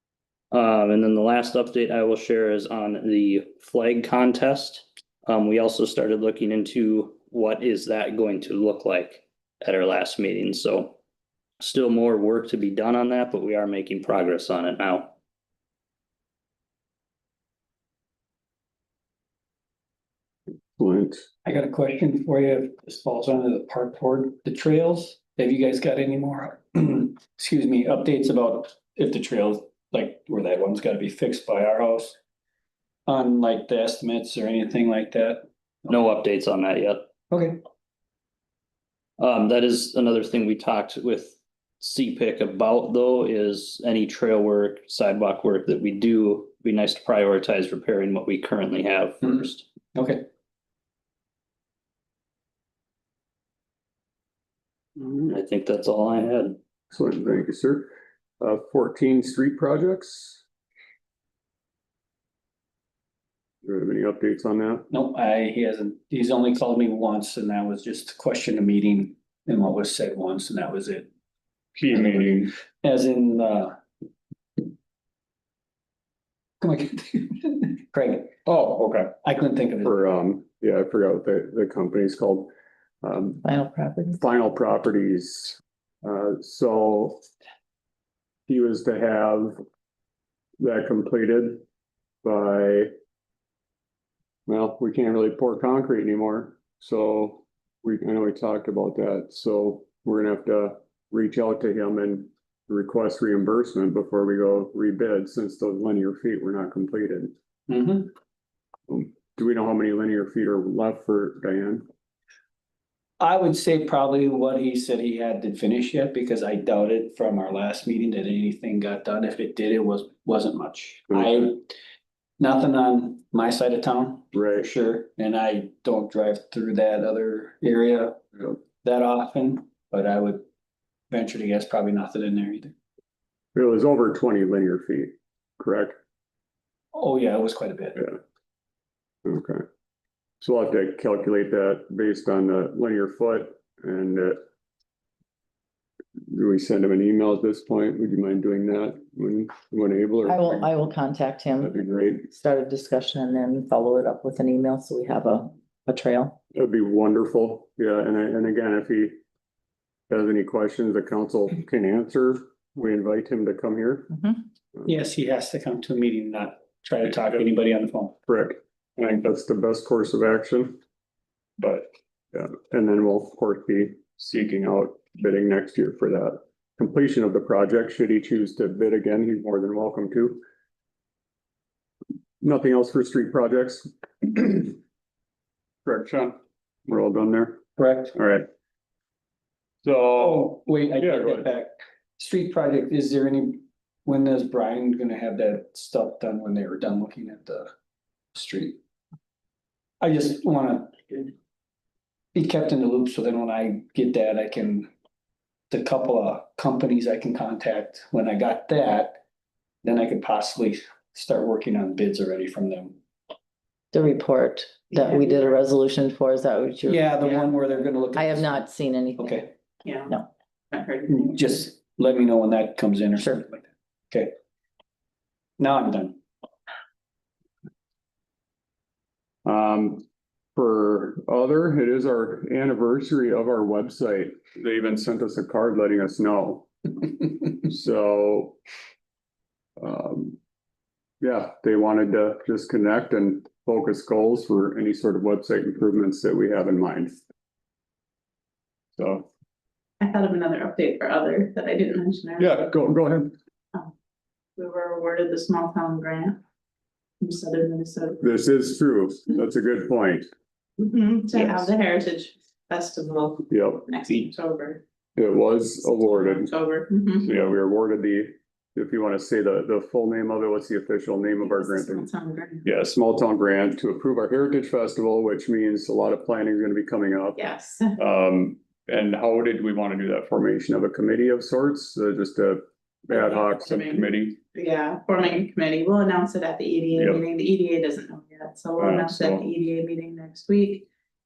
Um, and then the last update I will share is on the flag contest. Um, we also started looking into what is that going to look like at our last meeting, so. Still more work to be done on that, but we are making progress on it now. Clint, I got a question for you. This falls under the park board, the trails. Have you guys got any more, excuse me, updates about if the trails, like where that one's gotta be fixed by our house? On like the estimates or anything like that? No updates on that yet. Okay. Um, that is another thing we talked with CPIC about though, is any trail work, sidewalk work that we do, be nice to prioritize repairing what we currently have Mhm. first. Okay, I think that's all I had. excellent, thank you, sir. Uh, fourteen street projects. Do you have any updates on that? no, I, he hasn't, he's only called me once and that was just to question a meeting and what was said once and that was it. Key meeting. As in, uh. Come on, Craig, Oh, okay. I couldn't think of it. For, um, yeah, I forgot what the, the company's called. Um, Final property. Final Properties. Uh, so he was to have that completed by, well, we can't really pour concrete anymore. So we, I know we talked about that. So we're gonna have to reach out to him and request reimbursement before we go rebid since those linear feet were not completed. Mm-hmm. Do we know how many linear feet are left for Diane? I would say probably what he said he had to finish yet, because I doubted from our last meeting that anything got done. If it did, it was, wasn't much. I, Okay. nothing on my side of town, for Right. sure, and I don't drive through that other area Yep. that often, but I would venture to guess probably nothing in there either. It was over twenty linear feet, correct? Oh, yeah, it was quite a bit. Okay. So I'll have to calculate that based on the linear foot and uh. Do we send him an email at this point? Would you mind doing that when, when able or? I will, I will contact That'd be him, great. start a discussion and then follow it up with an email, so we have a, a trail. That'd be wonderful. Yeah, and I, and again, if he. Has any questions the council can answer, we invite him to come here. Yes, he has to come to a meeting, not try to talk to anybody on the phone. Correct. I think that's the best course of action. But, yeah, and then we'll of course be seeking out bidding next year for that. Completion of the project, should he choose to bid again, he's more than welcome to. Nothing else for street projects? Correct, Sean? We're all done there? Correct. All right. So, Oh, wait, I Yeah, take go that ahead. back. Street project, is there any, when is Brian gonna have that stuff done when they were done looking at the street? I just wanna be kept in the loop, so then when I get that, I can, the couple of companies I can contact, when I got that, then I could possibly start working on bids already from them. The report that we did a resolution for, is that what you? Yeah, the one where they're gonna look. at- I have not seen anything. Okay, Yeah. No. Not heard anything. just let me know when that comes in or Sure. something like that. Okay. Now I'm done. um, for other, it is our anniversary of our website. They even sent us a card letting us know. So. Um. Yeah, they wanted to just connect and focus goals for any sort of website improvements that we have in mind. So, I thought of another update for other that I didn't mention. earlier. yeah, go, go ahead. We were awarded the small town grant from southern Minnesota. This is true. That's a good point. Mm-hmm. To have the Heritage Festival Yep, next October. it was awarded. Mm-hmm. October. mhm. Yeah, we were awarded the, if you want to say the, the full name of it, what's the official name of our grant? Small town grant. Yeah, small town grant to approve our heritage festival, which means a lot of planning is going to be coming up. Yes, Um, and how did we want to do that? Formation of a committee of sorts, uh, just a ad hoc subcommittee? yeah, forming a committee. We'll announce it at the EDA Yep. meeting. The EDA doesn't know yet, so we'll Uh, announce it at so- the EDA meeting next week. E